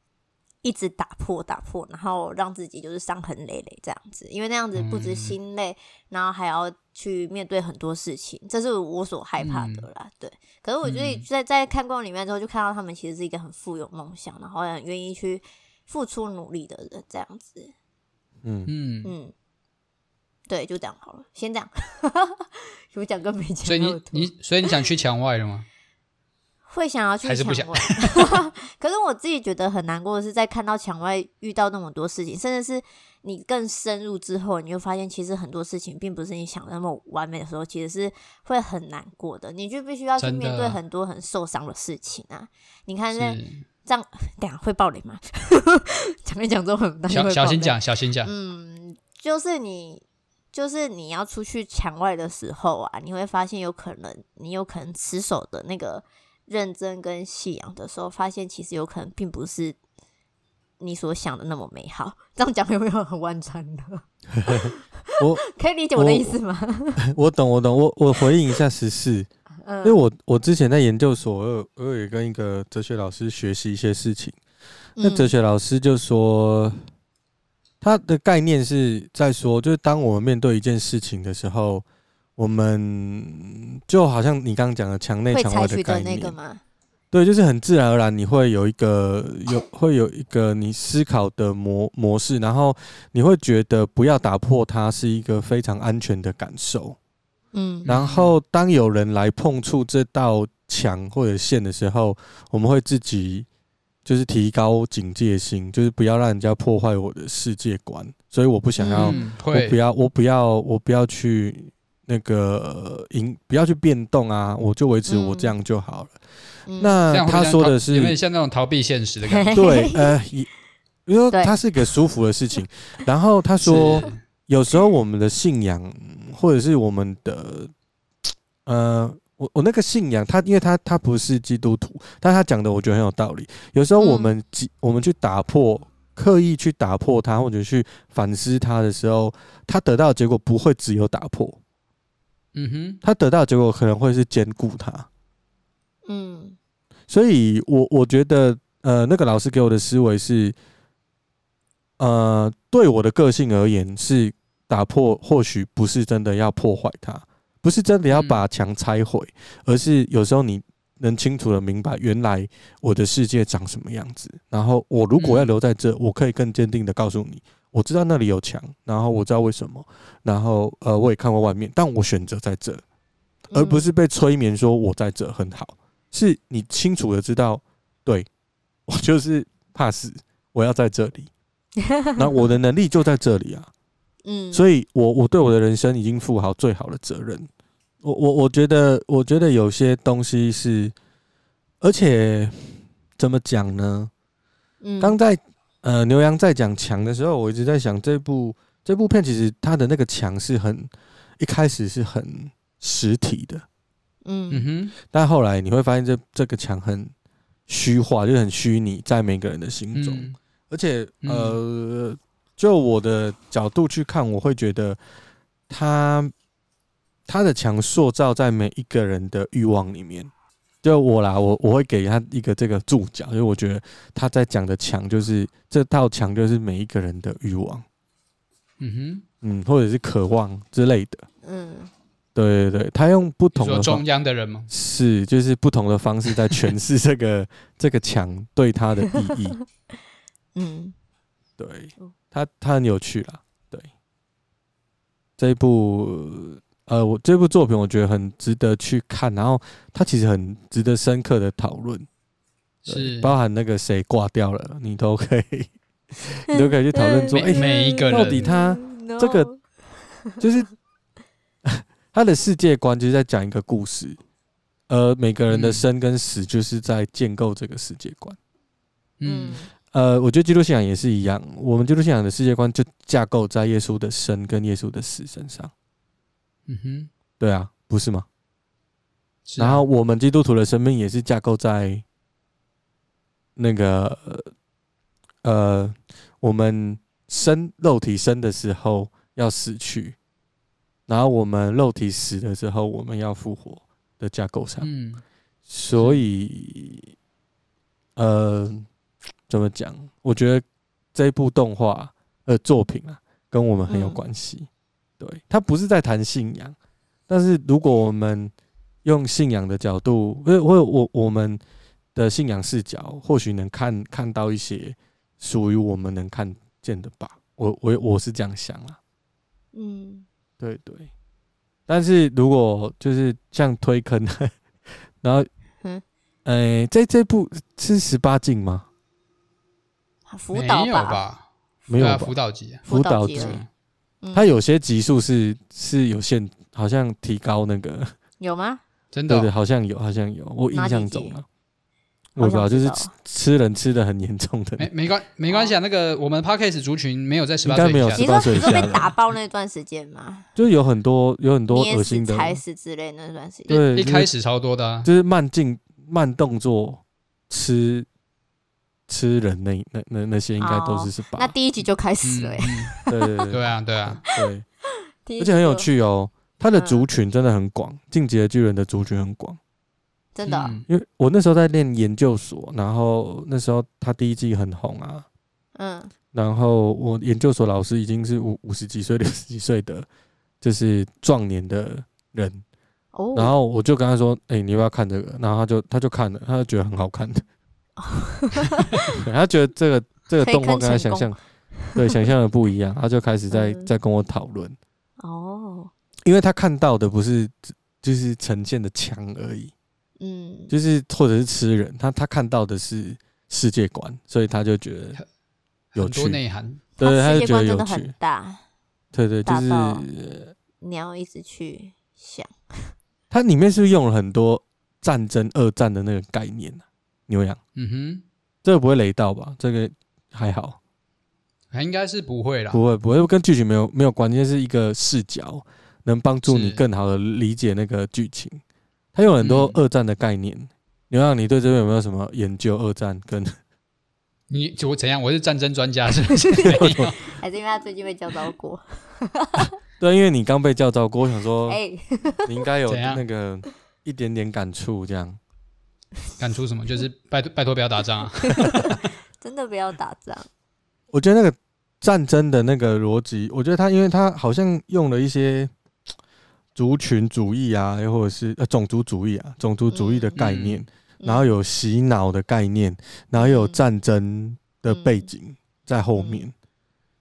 一直打破打破，然后让自己就是伤痕累累这样子？因为那样子不止嗯心累，然后还要去面对很多事情，这是我所害怕的啦。对，可是我觉得嗯在在看光里面之后，就看到他们其实是一个很富有梦想，然后很愿意去付出努力的人，这样子。嗯，嗯，嗯，对，就这样好了，先这样。 有讲跟没讲所以都有你错，你所以你想去墙外了 吗？会想要去还是不墙外。 可是我自己觉得很难过的是，在看到墙外遇到那么多事情，甚至是你更深入之后，你就发现其实很多事情并不是你想的那么完美的时候，其实是会很难过的。你就必须要去真的面对很多很受伤的事情啊！你看那是，这样等一下会爆雷吗？ 讲一讲之后很担心小会小爆心雷。讲，小心讲。嗯，就是你，就是你要出去墙外的时候啊，你会发现有可能，你有可能持守的那个认真跟信仰的时候，发现其实有可能并不是你所想的那么美好。 这样讲有没有很万穿的？我 可以理解我的我意思吗？嗯我懂，我懂，我我回应一下时事，因为嗯，我我之前在研究所，我有我有跟一个哲学老师学习一些事情。嗯那哲学老师就说，他的概念是在说，就是当我们面对一件事情的时候，我们就好像你刚刚讲的墙内会墙外采的取概的念那，个吗？对，就是很自然而然，你会有一个有会有一个你思考的模模式，然后你会觉得不要打破它是一个非常安全的感受。嗯然后当有人来碰触这道墙或者线的时候，我们会自己就是提高警戒心，就是不要让人家破坏我的世界观，所以我不想要，嗯，我会不要，我不要，我不要去。那个呃引不要去变动啊，我就维持我这样就好了。嗯这那样会他不会像说逃的是有没有像那种逃避现实的感觉？ 对，呃，也因为对它是一个舒服的事情。然后他 说，有时候我们的信仰，嗯或者是我们的，呃，我我那个信仰，他因为他他不是基督徒，但他讲的我觉得很有道理。有时候我们即、我们去打破，刻意去打破它，或者去反思它的时候，他得到的结果不会只有打破，嗯哼，他得到的结果可能会是兼顾它。 嗯所以我我觉得，呃，那个老师给我的思维是，呃，对我的个性而言是打破，或许不是真的要破坏它，不是真的要把墙拆毁，而是有时候你能清楚的明白，原来我的世界长什么样子。然后我如果要留在这，我可以更坚定的告诉你。我知道那里有墙，然后我知道为什么，然后呃，我也看过外面，但我选择在这，而嗯不是被催眠说我在这很好。是你清楚的知道，对我就是怕死，我要在这里，那我的能力就在这里啊，嗯，所以我我对我的人生已经负好最好的责任。我我我觉得，我觉得有些东西是，而且怎么讲呢？以刚在呃牛羊在讲墙的时候，我一直在想这部这部片其实它的那个墙是很一开始是很实体的，嗯嗯但后来你会发现这这个墙很虚化，就是很虚拟，在每个人的哼，心中。嗯而且呃，就我的角度去看，我会觉得他他的墙塑造在每一个人的欲望里面。就我啦，我我会给他一个这个注脚，因为我觉得他在讲的墙就是这道墙就是每一个人的欲望，嗯嗯，或者是渴望之类的。嗯对对对，他用不哼，你同说的方中央的人吗？是，就是不同的方式在诠释这 个这个墙对它的意义。嗯，对嗯，它它很有趣啦。对，这一部呃，我这部作品我觉得很值得去看，然后它其实很值得深刻的讨论，对是包含那个谁挂掉了，你都可 以，你都可以去讨论说，每哎、每一个人到底他这个嗯 No 就是 他的世界观就是在讲一个故事，而每个人的嗯生跟死就是在建构这个世界观。嗯嗯呃，我觉得基督信仰也是一样，我们基督信仰的世界观就架构在耶稣的生跟耶稣的死身上，嗯哼，对啊，不是吗？是啊然后我们基督徒的生命也是架构在那个呃呃，我们生肉体生的时候要死去，然后我们肉体死的时候我们要复活的架构上，嗯所以，呃，怎么讲？我觉得这部动画呃作品啊，跟我们很有嗯关系。对，它不是在谈信仰，但是如果我们用信仰的角度，或或我我们的信仰视角，或许能看看到一些属于我们能看见的吧。我我我是这样想啦。嗯对对，但是如果就是像推坑， 然后，嗯嗯，呃，这这部是十八禁吗？嗯辅没导有吧，吧？没有对啊吧？辅导级啊，辅导级级而已嗯嗯它有些集数是是有限，好像提高那个，有吗？真的对对，哦好像有，好像有，我印象中啊，我知道，就是好像知吃道吃人吃的很严重的，没没关没关系啊，那个我们 podcast 族群没有在十应八该岁没有以下十你的，八说岁以你下说被的，打爆那段时间吗？就是有很多有很多捏恶死、心的，踩死之类的那段时间，对，一就是开始超多的啊，就是慢进慢动作吃吃人那那那那些应该都是是哦吧？那第一集就开嗯始了、欸。嗯对对对对啊对啊，对，第一嗯而集且很有就，趣哦。它的嗯族群真的很广，进击的巨人的族群很广。真的哦、嗯因为我那时候在念研究所，然后那时候他第一季很红啊，嗯，然后我研究所老师已经是五五十几岁、六十几岁的，就是壮年的人。哦，然后我就跟他说：“哎、你要不要看这个？”然后他就他就看了，他就觉得很好 看的，对他觉得这个这个推动画坑跟他成想功象对想象的不一样，他就开始在嗯在跟我讨论，哦，因为他看到的不是就是呈现的强而已，嗯，就是或者是吃人，他他看到的是世界观，所以他就觉得有很趣多，内涵，对，它他世就界觉得观真有的趣很，大，对对，就大到是你要一直去想。它里面是不是用了很多战争、二战的那个概念啊牛羊。嗯这个不会雷到吧？这个还好，哼，还应该是不会啦，不会不会跟剧情没有没有关系，是一个视角，能帮助你是更好的理解那个剧情。它有很多嗯二战的概念。牛羊，你对这边有没有什么研究？二战跟你就我怎样？我是战争 专家是不是？没有还是因为他最近被教导过， 对，因为你刚被叫到过，我想说哎、 你应该有怎样那个一点点感触，这样敢出什么？就是拜托拜托不要打仗啊！真的不要打仗。我觉得那个战争的那个逻辑，我觉得他因为他好像用了一些族群主义啊，又或者是呃种族主义啊，种族主义的概念，嗯然后有洗脑的概念，然后又有战争的背嗯景在后面，